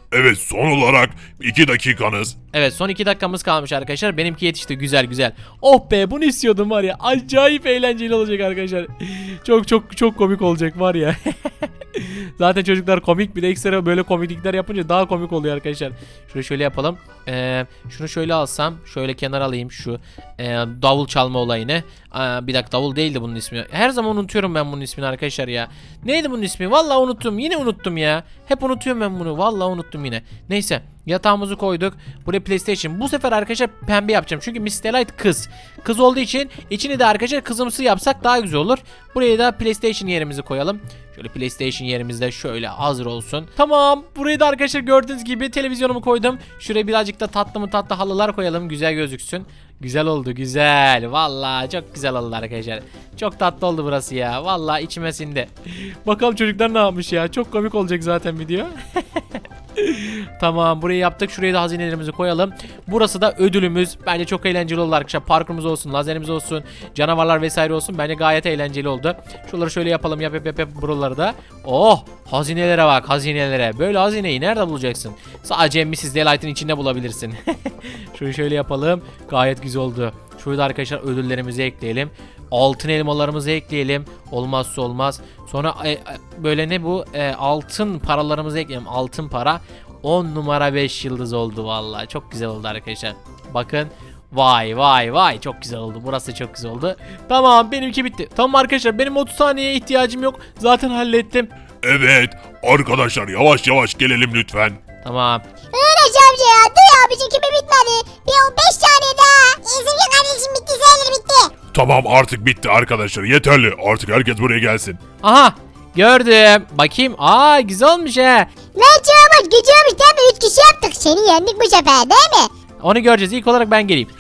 Evet son olarak 2 dakikanız. Evet son 2 dakikamız kalmış arkadaşlar. Benimki yetişti güzel güzel. Oh be bunu istiyordum var ya. Acayip eğlenceli olacak arkadaşlar. Çok çok çok komik olacak var ya. Zaten çocuklar komik bir de ekstra böyle komiklikler yapınca daha komik oluyor arkadaşlar. Şunu şöyle yapalım. Ee, şunu şöyle alsam. Şöyle kenara alayım şu e, davul çalma olayını. Aa, bir dakika davul değildi bunun ismi. Her zaman unutuyorum ben bunun ismini arkadaşlar ya. Neydi bunun ismi? Vallahi unuttum. Yine unuttum ya. Hep unutuyorum ben bunu. Vallahi unuttum yine. Neyse. Yatağımızı koyduk. Buraya PlayStation. Bu sefer arkadaşlar pembe yapacağım. Çünkü Miss Delight kız. Kız olduğu için içini de arkadaşlar kızımsı yapsak daha güzel olur. Buraya da PlayStation yerimizi koyalım. Şöyle PlayStation yerimizde şöyle hazır olsun. Tamam. Burayı da arkadaşlar gördüğünüz gibi televizyonumu koydum. Şuraya birazcık da tatlı mı tatlı halılar koyalım. Güzel gözüksün. Güzel oldu güzel. Vallahi çok güzel oldu arkadaşlar. Çok tatlı oldu burası ya. Vallahi içime sindi. Bakalım çocuklar ne yapmış ya. Çok komik olacak zaten video. Tamam burayı yaptık. Şuraya da hazinelerimizi koyalım. Burası da ödülümüz. Bence çok eğlenceli oldu arkadaşlar. Parkurumuz olsun, lazerimiz olsun, canavarlar vesaire olsun. Bence gayet eğlenceli oldu. Şuraları şöyle yapalım. Yap yap yap, yap buraları da. Oh hazinelere bak hazinelere. Böyle hazineyi nerede bulacaksın? Sadece Mrs. Delight'ın içinde bulabilirsin. Şöyle şöyle yapalım. Gayet güzel oldu. Şurada arkadaşlar ödüllerimizi ekleyelim. Altın elmalarımızı ekleyelim. Olmazsa olmaz. Sonra e, e, böyle ne bu? E, altın paralarımızı ekleyelim. Altın para. 10 numara 5 yıldız oldu vallahi. Çok güzel oldu arkadaşlar. Bakın. Vay vay vay çok güzel oldu. Burası çok güzel oldu. Tamam benimki bitti. Tamam arkadaşlar benim 30 saniyeye ihtiyacım yok. Zaten hallettim. Evet arkadaşlar yavaş yavaş gelelim lütfen. Tamam. Öyle amca ya. Dur ya bizimki mi bitmedi? Bir 15 saniye daha. İzimci kardeşim bitti sayılır bitti. Tamam artık bitti arkadaşlar yeterli artık herkes buraya gelsin. Aha gördüm. Bakayım. Aa güzel olmuş he. Lan çağırmış gücüymüş değil mi? 3 kişi yaptık. Seni yendik bu sefer değil mi? Onu göreceğiz. İlk olarak ben geleyim.